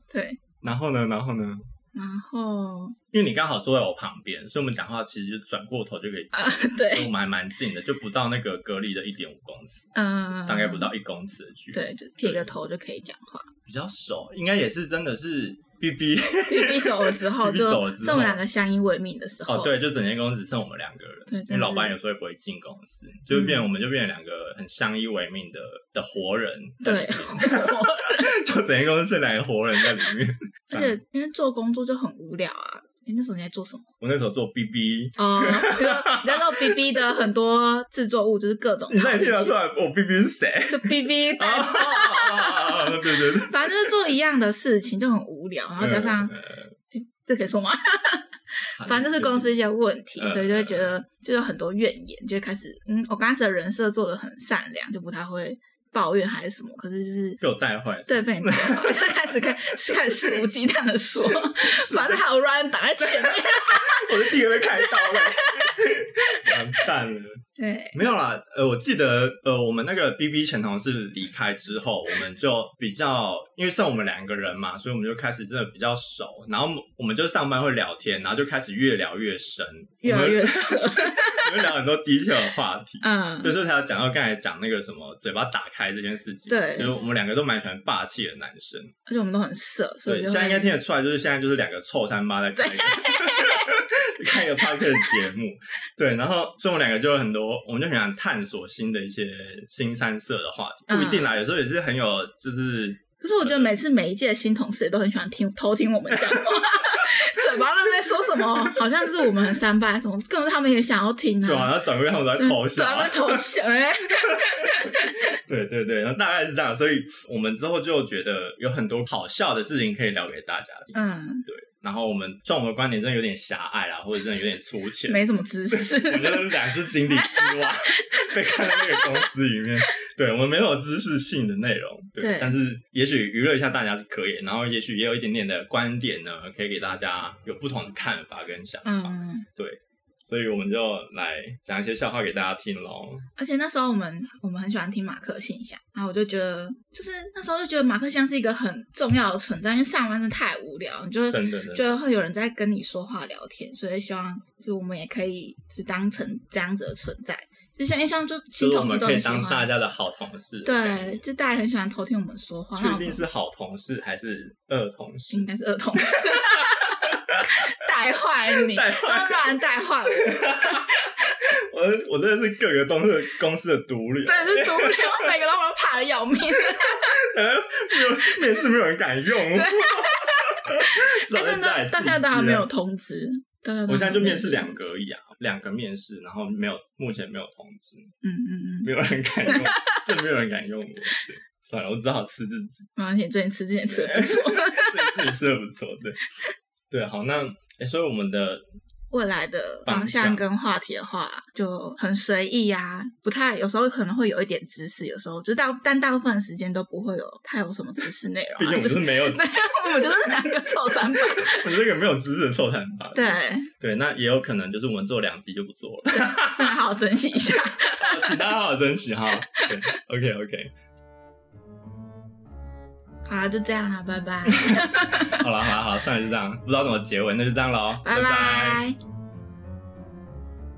对，然后呢？然后呢？然后因为你刚好坐在我旁边，所以我们讲话其实就转过头就可以哎讲，所以对，我们还蛮近的，就不到那个隔离的一点五公尺，嗯、大概不到一公尺的距离。对，就撇个头就可以讲话。比较熟，应该也是真的是 B B BB 走了之 后， BB 就走了之后剩我们两个相依为命的时候，哦，对，就整间公司只剩我们两个人，对因为真的老板是有时候也不会进公司，就变、我们就变成两个很相依为命的的活人，对，就整间公司剩两个活人在里面。而且因为做工作就很无聊啊。你那时候你在做什么？我那时候做 B B，哦， 你在做 BB 的很多制作物，就是各种你那套也听得进出来我 B B 是谁？去就 BB 哦带，哦哦哦对对对，反正就是做一样的事情，就很无聊。然后加上嗯这可以说 吗？反正就是公司一些问题，嗯所以就会觉得就有很多怨言，就会开始嗯，我刚开始的人设做的很善良，就不太会抱怨还是什么，可是就是被我带坏，对，被你打到，就开始看开始肆无忌惮的 说， 反正还有 Ryan 挡在前面。我的地位被开刀了，完蛋了。对，没有啦，呃，我记得，呃，我们那个 B B 前同事离开 之后，我们就比较，因为剩我们两个人嘛，所以我们就开始真的比较熟，然后我们我们就上班会聊天，然后就开始越聊越深，越来我越色。们 我们聊很多 detail 的话题。 嗯，就是他讲到刚才讲那个什么嘴巴打开这件事情，对就是我们两个都蛮喜欢霸气的男生，而且我们都很色，所对，以就会现在应该听得出来，就是现在就是两个臭三八在开一个开一个 p o d c a s 节目，对，然后所以我们两个就有很多，我们就很想探索新的一些新三色的话题，不一定嗯啦，有时候也是很有就是。可是我觉得每次每一届的新同事也都很喜欢听偷听我们 讲话，嘴巴那边说什么，好像是我们很三八什么，根本他们也想要听对啊，啊。然后转过去他们都在对偷笑对，他啊们，投降哎，对对对，然后大概是这样，所以我们之后就觉得有很多好笑的事情可以聊给大家听。嗯，然后我们虽然我们的观点真的有点狭隘啦，或者真的有点粗 浅，没什么知 识，我们就是两只井底 之蛙，被看到那个公司里面。对我们没有知识性的内容，对，对但是也许娱乐一下大家是可以，然后也许也有一点点的观点呢，可以给大家有不同的看法跟想法。嗯。所以我们就来讲一些笑话给大家听喽。而且那时候我们我们很喜欢听马克信箱，然后我就觉得，就是那时候就觉得马克箱是一个很重要的存在，因为上班真的太无聊，你就真的真的觉得会有人在跟你说话聊天，所以希望就是我们也可以就当成这样子的存在，就像因为像就就新是我同事们都可以很喜当大欢，家的好同事，哎对，，就大家很喜欢偷听我们说话，那确我们定是好同事还是恶同事应？该是儿童事， 带坏你，带坏要不然带坏我，我我真的是各个公司公司的毒 瘤，对，是毒瘤，每个老板都怕的要命。呃，没有面试没有人敢用， 只哎、好在真家里的，自大己家都还吃没啊有通知，大家都还没有我现在就面试两通个知而已啊，两个面试，然后没有，目前没有通知，嗯嗯嗯，没有人敢用，真的没有人敢用我。对，算了，我只好吃自己，没关系，你最近吃之前吃的不错。对自己吃的不错，对，对，好，那、诶所以我们的未来的方方向向跟话题的话，就很随意啊，不太有时候可能会有一点知识，有时候就大但大部分的时间都不会有太有什么知识内容、啊，毕竟我们就是 没有，对，我们就是两个臭三宝， 我们是一个没有知识的臭谈吧。对，对，那也有可能就是我们做两集就不做了。 真的好好珍惜一下。请大家好好珍惜哈。对，OK OK，好啦，就这样啦，拜 拜，好了好了好啦，上来就这样，不知道怎么结尾，那就这样喽，拜拜。